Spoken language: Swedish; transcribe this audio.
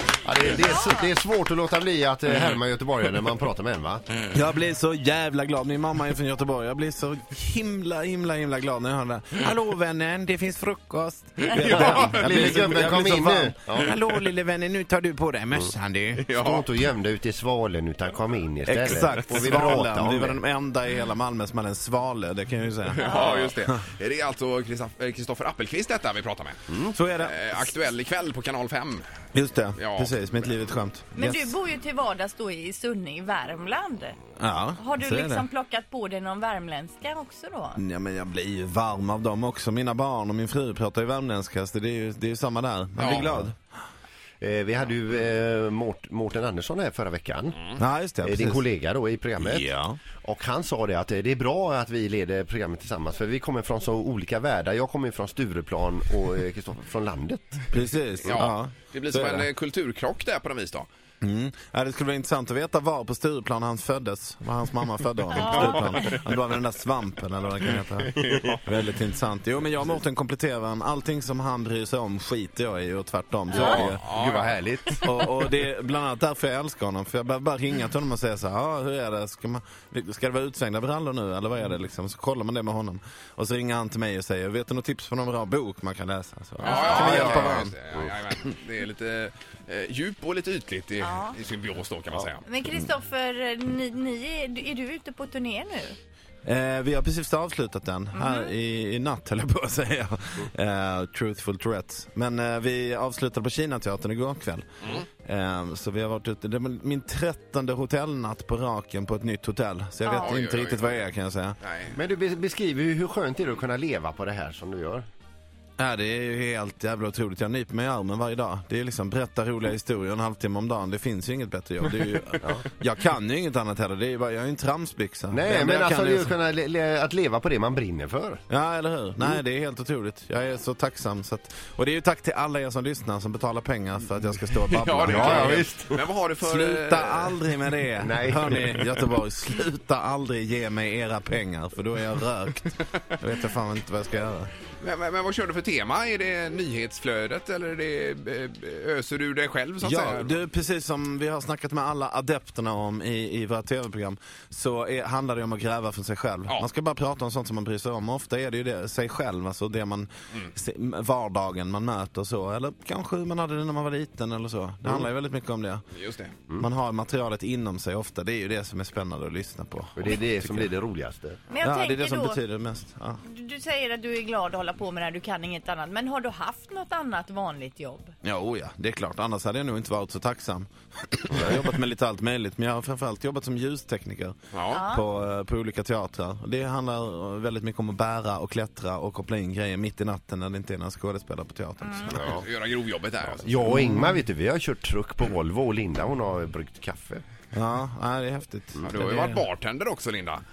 Ja, det, det, är, s- det är svårt att låta bli att eh, Mm. härma göteborgare när man pratar med en va? Jag blir så jävla glad. Min mamma är från Göteborg. Jag blir så himla, himla, himla glad när jag hör det. här. Hallå vännen, det finns frukost. Mm. Ja, Jag lille blir så- gubben, jag kom blir så in varm. nu. Ja. Hallå lille vännen, nu tar du på dig mössan du. Stå inte och göm dig ute i svalen utan kom in istället. Exakt, Och vi pratar Svalen. Vi om var det. de enda i hela Malmö som hade en svale, det kan jag ju säga. Ja, just det. Det är alltså Kristoffer Appelqvist detta vi pratar med. Så är det. Eh, aktuell ikväll på kanal 5. Just det, Ja. precis. Mitt liv är ett skämt. Men Yes. du bor ju till vardags då i Sunne i Värmland. Ja, Har du så är liksom det. plockat på dig någon värmländska också då? Ja, men jag blir ju varm av dem också. Mina barn och min fru pratar ju värmländska, så det är ju, det är ju samma där. Man blir Ja. glad. Eh, Vi hade ju eh, Mårt- Mårten Andersson här förra veckan. Mm. Ja, just det. Eh, Din kollega då i programmet. Ja. Och han sa det att eh, det är bra att vi leder programmet tillsammans för vi kommer från så olika världar. Jag kommer från Stureplan och eh, Kristoffer från landet. Precis. Ja. Ja. Det blir så som är en det. eh, kulturkrock där på något vis då. Mm. Ja, det skulle vara intressant att veta var på Stureplan han föddes. Var hans mamma födde honom på Stureplan. Han var den där svampen eller vad det kan heta. Väldigt intressant. Jo, men jag och Mårten kompletterar varandra. Allting som han bryr sig om skiter jag i och tvärtom. Så är det ju. Gud vad härligt. Och, och det är bland annat därför jag älskar honom. För jag behöver bara ringa till honom och säga så här, ah, hur är det? Ska, man, ska det vara utsvängda brallor nu eller vad är det liksom? Så kollar man det med honom. Och så ringer han till mig och säger, vet du något tips på någon bra bok man kan läsa? Så, kan vi hjälpa just varandra? det. Ja, jajamän. det är lite eh, djup och lite ytligt i, Ja. i symbios då kan man säga. Men Kristoffer, ni, ni är, är du ute på turné nu? Eh, vi har precis avslutat den Mhm. här i, i natt höll jag på att säga. Eh, Truthful Tourettes. Men eh, vi avslutade på Kinateatern igår kväll. Mm. Eh, så vi har varit ute, det var min trettonde hotellnatt på raken på ett nytt hotell. Så jag Ja. vet Oj, inte oj, oj. riktigt vad det är kan jag säga. Nej. Men du be- beskriver ju hur skönt det är att kunna leva på det här som du gör. Ja, det är ju helt jävla otroligt. Jag nyper mig i armen varje dag. Det är liksom berätta roliga historier en halvtimme om dagen. Det finns ju inget bättre jobb. Det är ju, Jag kan ju inget annat heller. Det är ju bara, jag är ju en tramsbyxa. Det Nej enda men jag alltså kan det är ju- att, kunna le- le- att leva på det man brinner för. Ja, eller hur? Nej, det är helt otroligt. Jag är så tacksam. Så att... Och det är ju tack till alla er som lyssnar som betalar pengar för att jag ska stå och babbla. det är Ja, klart. ja, visst. Men vad har du för... Sluta eh, aldrig med det. Nej. Hörni, Göteborg, sluta aldrig ge mig era pengar för då är jag rökt. Då vet jag fan inte vad jag ska göra. Men, men, men vad kör du för tema? Är det nyhetsflödet eller är det, eh, öser du dig själv så att Ja, säga? det är precis som vi har snackat med alla adepterna om i, i våra tv-program så är, handlar det om att gräva för sig själv. Ja. Man ska bara prata om sånt som man bryr sig om. Ofta är det ju det, sig själv, alltså det man, se- m- vardagen man möter och så. Eller kanske hur man hade det när man var liten eller så. Det handlar ju väldigt mycket om det. Just det. Man har materialet inom sig ofta. Det är ju det som är spännande att lyssna på. Och det är det som blir det roligaste. Men jag Ja, det tänker är det som då, betyder mest. Ja. du, du säger att du är glad att hålla på med det här, du kan inget annat. Men har du haft något annat vanligt jobb? Ja, oh ja, det är klart. Annars hade jag nog inte varit så tacksam. Jag har jobbat med lite allt möjligt, men jag har framförallt jobbat som ljustekniker Ja. på, eh, på olika teatrar. Och Det handlar eh, väldigt mycket om att bära och klättra och koppla in grejer mitt i natten när det inte är några skådespelare på teatern. Mm. Ja. Göra grovjobbet där. Alltså. Jag och Ingmar vet du, vi har kört truck på Volvo och Linda hon har bryggt kaffe. Ja, nej, det är häftigt. Ja, du har ju Det- varit bartender också Linda.